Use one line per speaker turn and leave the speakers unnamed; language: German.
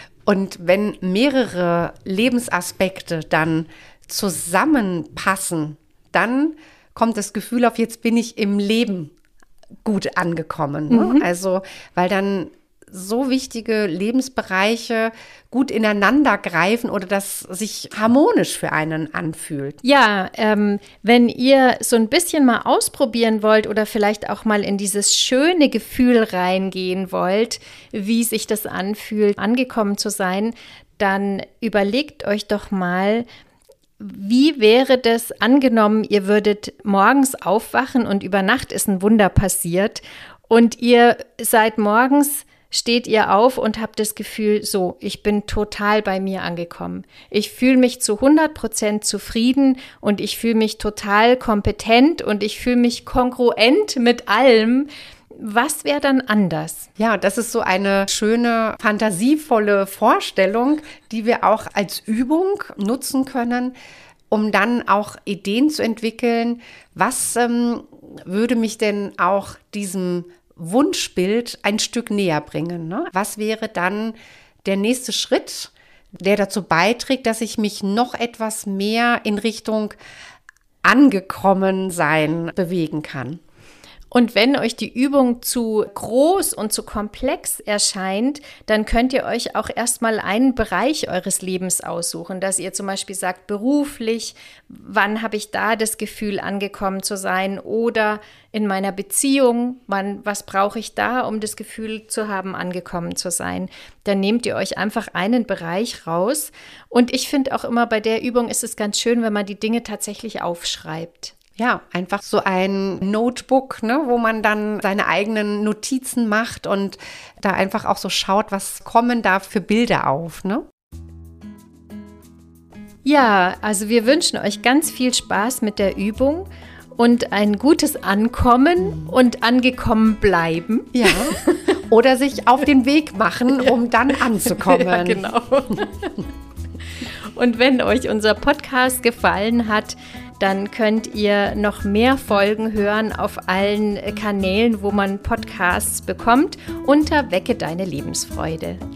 Und wenn mehrere Lebensaspekte dann zusammenpassen, dann kommt das Gefühl auf, jetzt bin ich im Leben gut angekommen. Ne? Mhm. Also, weil dann so wichtige Lebensbereiche gut ineinander greifen oder das sich harmonisch für einen anfühlt.
Ja, ähm, wenn ihr so ein bisschen mal ausprobieren wollt oder vielleicht auch mal in dieses schöne Gefühl reingehen wollt, wie sich das anfühlt, angekommen zu sein, dann überlegt euch doch mal, wie wäre das angenommen, ihr würdet morgens aufwachen und über Nacht ist ein Wunder passiert und ihr seid morgens steht ihr auf und habt das Gefühl, so, ich bin total bei mir angekommen. Ich fühle mich zu 100 Prozent zufrieden und ich fühle mich total kompetent und ich fühle mich kongruent mit allem. Was wäre dann anders?
Ja, das ist so eine schöne, fantasievolle Vorstellung, die wir auch als Übung nutzen können, um dann auch Ideen zu entwickeln, was ähm, würde mich denn auch diesem Wunschbild ein Stück näher bringen. Ne? Was wäre dann der nächste Schritt, der dazu beiträgt, dass ich mich noch etwas mehr in Richtung angekommen sein bewegen kann?
Und wenn euch die Übung zu groß und zu komplex erscheint, dann könnt ihr euch auch erstmal einen Bereich eures Lebens aussuchen, dass ihr zum Beispiel sagt, beruflich, wann habe ich da das Gefühl, angekommen zu sein oder in meiner Beziehung, wann, was brauche ich da, um das Gefühl zu haben, angekommen zu sein. Dann nehmt ihr euch einfach einen Bereich raus. Und ich finde auch immer bei der Übung ist es ganz schön, wenn man die Dinge tatsächlich aufschreibt.
Ja, einfach so ein Notebook, ne, wo man dann seine eigenen Notizen macht und da einfach auch so schaut, was kommen da für Bilder auf, ne?
Ja, also wir wünschen euch ganz viel Spaß mit der Übung und ein gutes Ankommen und angekommen bleiben.
Ja. Oder sich auf den Weg machen, um dann anzukommen. Ja,
genau. Und wenn euch unser Podcast gefallen hat, dann könnt ihr noch mehr Folgen hören auf allen Kanälen, wo man Podcasts bekommt, unter Wecke deine Lebensfreude.